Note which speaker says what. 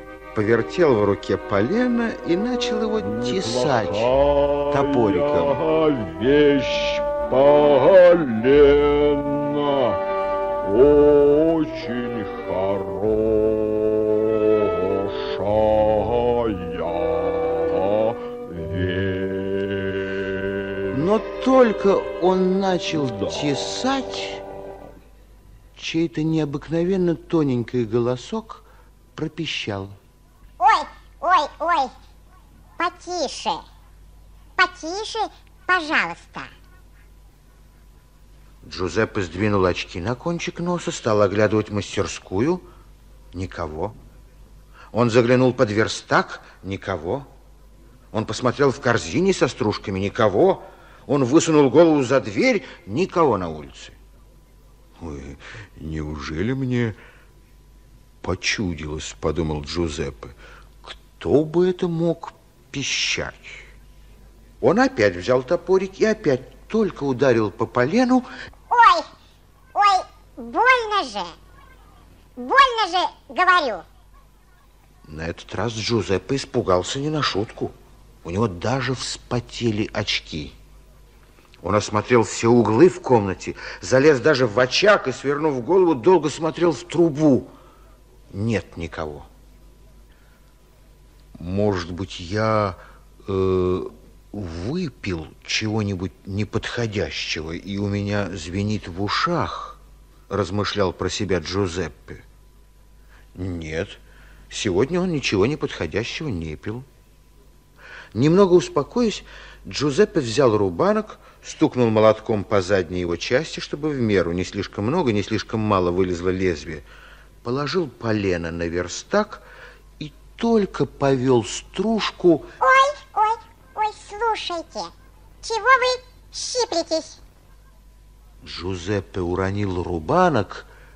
Speaker 1: повертел в руке полено и начал его тесать топориком.
Speaker 2: вещь полено, очень хорошая вещь.
Speaker 1: Но только он начал да. тесать, чей-то необыкновенно тоненький голосок пропищал.
Speaker 3: Ой, ой, потише, потише, пожалуйста.
Speaker 1: Джузеппе сдвинул очки на кончик носа, стал оглядывать мастерскую. Никого. Он заглянул под верстак. Никого. Он посмотрел в корзине со стружками. Никого. Он высунул голову за дверь. Никого на улице.
Speaker 2: Ой, неужели мне почудилось, подумал Джузеппе.
Speaker 1: Кто бы это мог пищать? Он опять взял топорик и опять только ударил по полену.
Speaker 3: Ой, ой, больно же, больно же, говорю.
Speaker 1: На этот раз Джузеппе испугался не на шутку. У него даже вспотели очки. Он осмотрел все углы в комнате, залез даже в очаг и, свернув голову, долго смотрел в трубу. Нет никого. Может быть, я э, выпил чего-нибудь неподходящего, и у меня звенит в ушах, размышлял про себя Джузеппе. Нет, сегодня он ничего неподходящего не пил. Немного успокоясь, Джузеппе взял рубанок, стукнул молотком по задней его части, чтобы в меру не слишком много, не слишком мало вылезло лезвие, положил полено на верстак только повел стружку...
Speaker 3: Ой, ой, ой, слушайте, чего вы щиплетесь?
Speaker 1: Джузеппе уронил рубанок,